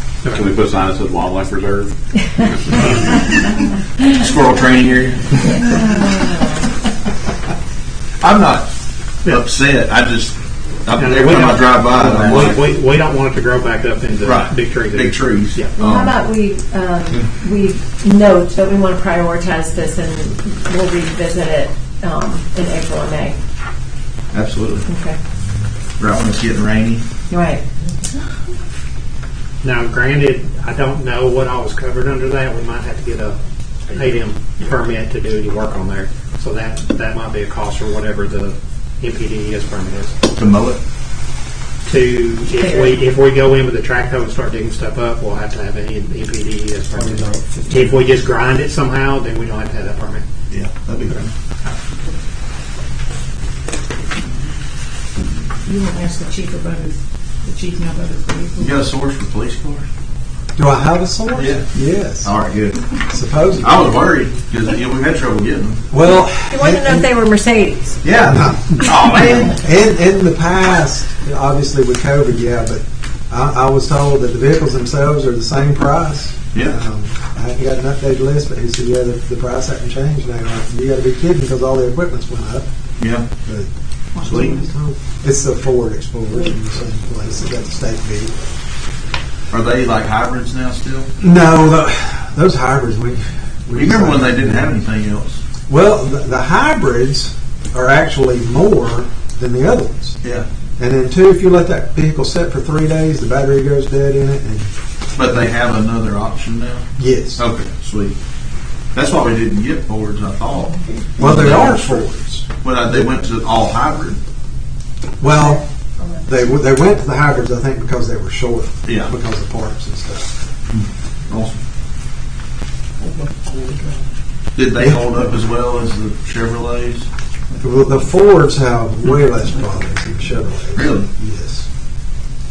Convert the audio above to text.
Can we put a sign that says wildlife reserve? Squirrel training area. I'm not Yeah. upset. I just, I- And every we time I don't- drive by, I'm like, We, we, we don't want it to grow back up into right. big trees. Big trees. Yeah. Well, How Um, about we, um, we note that we want to prioritize this and we'll revisit it um, in April and May. Absolutely. Okay. Right when it's getting rainy. Right. Now, granted, I don't know what all was covered under that. We might have to get a ADM permit to do any work on there. So that, that might be a cost or whatever the MPDES permit is. To mow it. to, if Clear. we, if we go in with a track hoe and start digging stuff up, we'll have to have an MPD as permit. If we just grind it somehow, then we don't have to have that permit. Yeah, that'd be great. You won't ask the chief about it, the chief now about it for you. You got a source for police cars? Do I have a source? Yeah. Yes. All right, good. Supposedly. I was worried because you know, we've had trouble getting them. Well, You want to know if they were Mercedes? Yeah. oh man. in, in the past, obviously with COVID, yeah, but I, I was told that the vehicles themselves are the same price. Yeah. Um, I haven't got an updated list, but he said, yeah, the, the price hasn't changed. And I'm like, you got to be kidding because all the equipment's went up. Yeah. But Sweet. It's the Ford Explorer in the same place. It got the state beat. Are they like hybrids now still? No, tho- those hybrids, we. You we remember when they didn't have anything else? Well, the, the hybrids are actually more than the other ones. Yeah. And then two, if you let that vehicle sit for three days, the battery goes dead in it, and But they have another option now. yes. Okay, sweet. That's why we didn't get Fords. I thought. Well, they are Fords. Well, they went to all hybrid. Well, they w- they went to the hybrids, I think, because they were short. Yeah. Because of parts and stuff. Awesome. Did they hold up as well as the Chevrolets? Well, the Fords have way less problems than Chevrolets. Really? Yes.